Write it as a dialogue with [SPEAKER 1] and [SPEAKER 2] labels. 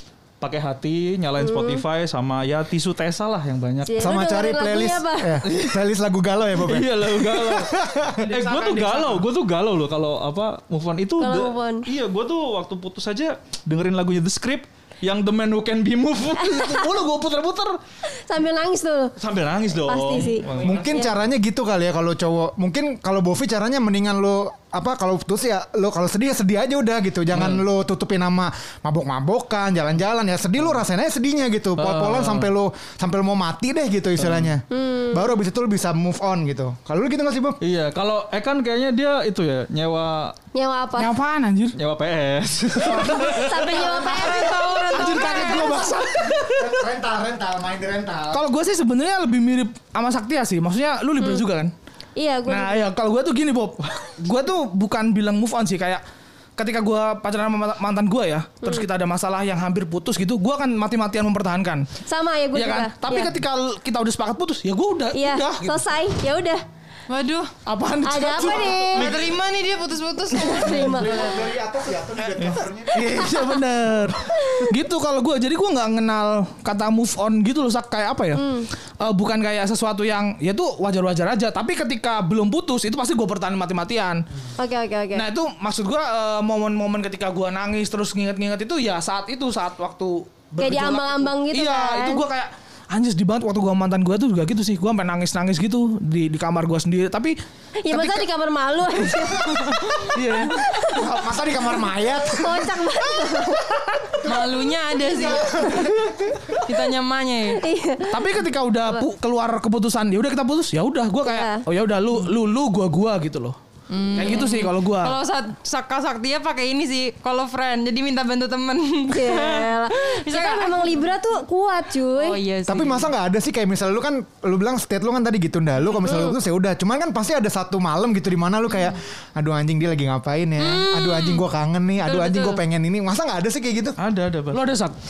[SPEAKER 1] pakai hati nyalain
[SPEAKER 2] Hmm.
[SPEAKER 1] Spotify sama ya tisu tesa lah yang banyak.
[SPEAKER 2] Cie, lu
[SPEAKER 3] Sama
[SPEAKER 2] dengerin
[SPEAKER 3] cari
[SPEAKER 2] lagunya
[SPEAKER 3] playlist
[SPEAKER 2] apa?
[SPEAKER 3] eh, playlist lagu galau ya Bob. ya?
[SPEAKER 1] Iya lo galau. eh gue tuh galau, gue tuh galau loh kalau apa move on itu.
[SPEAKER 2] Kalau
[SPEAKER 1] the-
[SPEAKER 2] move on.
[SPEAKER 1] Iya gue tuh waktu putus aja dengerin lagunya The Script yang The Man Who Can Be Moved. Mulu gue puter-puter
[SPEAKER 2] Sambil nangis tuh.
[SPEAKER 1] sambil nangis dong.
[SPEAKER 2] Pasti sih.
[SPEAKER 1] Wah,
[SPEAKER 3] Mungkin caranya gitu kali ya kalau cowok. Mungkin kalau Bovi caranya mendingan lo apa kalau putus ya lo kalau sedih ya sedih aja udah gitu. Jangan lo tutupin nama mabok-mabokan, jalan-jalan ya sedih lo rasanya sedihnya gitu. Pol-polan sampai lo sampai lo mau mati deh gitu istilahnya. Baru abis itu lo bisa move on gitu. Kalau lo gitu nggak sih Bob?
[SPEAKER 1] Iya, kalau Ekan kayaknya dia itu ya nyewa
[SPEAKER 2] Nyawa apa?
[SPEAKER 4] Nyapaan anjir?
[SPEAKER 1] nyewa PS.
[SPEAKER 2] Sampai nyawa PR.
[SPEAKER 4] Anjir kaget gue baksa.
[SPEAKER 3] rental, rental, main di rental.
[SPEAKER 4] Kalau gue sih sebenarnya lebih mirip sama Saktia sih. Maksudnya lu libra juga kan?
[SPEAKER 2] Iya gue.
[SPEAKER 4] Nah ya kalau gue tuh gini Bob. gue tuh bukan bilang move on sih. Kayak ketika gue pacaran sama mant- mantan gue ya. Terus
[SPEAKER 2] Hmm.
[SPEAKER 4] kita ada masalah yang hampir putus gitu. Gue akan mati-matian mempertahankan.
[SPEAKER 2] Sama ya gue
[SPEAKER 4] Iya
[SPEAKER 2] juga.
[SPEAKER 4] kan? Tapi
[SPEAKER 2] Iya.
[SPEAKER 4] ketika l- kita udah sepakat putus. Ya gue udah.
[SPEAKER 2] Iya,
[SPEAKER 4] Udah. gitu.
[SPEAKER 2] selesai. Ya udah.
[SPEAKER 5] waduh
[SPEAKER 4] Apaan nih,
[SPEAKER 2] Ada apa
[SPEAKER 4] Cak?
[SPEAKER 2] nih?
[SPEAKER 5] nggak terima nih dia putus-putus
[SPEAKER 2] Terima.
[SPEAKER 3] dari atas ya, atau di
[SPEAKER 4] Iya bener Gitu kalau gue Jadi gue gak kenal Kata move on gitu loh Sak. Kayak apa ya
[SPEAKER 2] Hmm.
[SPEAKER 4] Eh, Bukan kayak sesuatu yang Ya tuh wajar-wajar aja Tapi ketika belum putus Itu pasti gue pertahanin mati-matian
[SPEAKER 2] Oke oke oke.
[SPEAKER 4] Nah itu maksud gue eh, Momen-momen ketika gue nangis Terus nginget-nginget itu Ya saat itu Saat waktu
[SPEAKER 2] Kayak
[SPEAKER 4] bergejolak
[SPEAKER 2] diambang-ambang
[SPEAKER 4] itu.
[SPEAKER 2] gitu
[SPEAKER 4] Iya
[SPEAKER 2] kan?
[SPEAKER 4] itu gue kayak Anjir sedih banget waktu gue mantan gue tuh juga gitu sih Gue sampai nangis-nangis gitu Di, di kamar gue sendiri Tapi
[SPEAKER 2] Ya masa di kamar malu aja.
[SPEAKER 4] Iya
[SPEAKER 3] Masa di kamar mayat?
[SPEAKER 2] Kocak banget.
[SPEAKER 5] malunya ada sih kita nyamanya ya
[SPEAKER 2] Iya.
[SPEAKER 4] Tapi ketika udah pu- keluar keputusan, ya udah kita putus, ya udah gua kayak
[SPEAKER 2] Iya. Hmm.
[SPEAKER 4] oh ya udah lu lu lu gua gua gitu loh. Kayak gitu sih kalau gua.
[SPEAKER 5] Kalau saat Saka Saktia pakai ini sih, kalau friend, jadi minta bantu temen.
[SPEAKER 2] Gila.
[SPEAKER 5] Bisa
[SPEAKER 2] Kita
[SPEAKER 5] nggak?
[SPEAKER 2] memang Libra tuh kuat cuy.
[SPEAKER 5] Oh iya sih.
[SPEAKER 3] Tapi masa nggak ada sih kayak misalnya lu kan lu bilang state lu kan tadi gitu ndak lu kalau misalnya lu tuh ya udah cuman kan pasti ada satu malam gitu di mana lu kayak aduh anjing dia lagi ngapain ya aduh anjing gua kangen nih aduh anjing gua pengen ini masa nggak ada sih kayak gitu
[SPEAKER 1] ada ada
[SPEAKER 4] Lu
[SPEAKER 1] bang.
[SPEAKER 4] ada sak.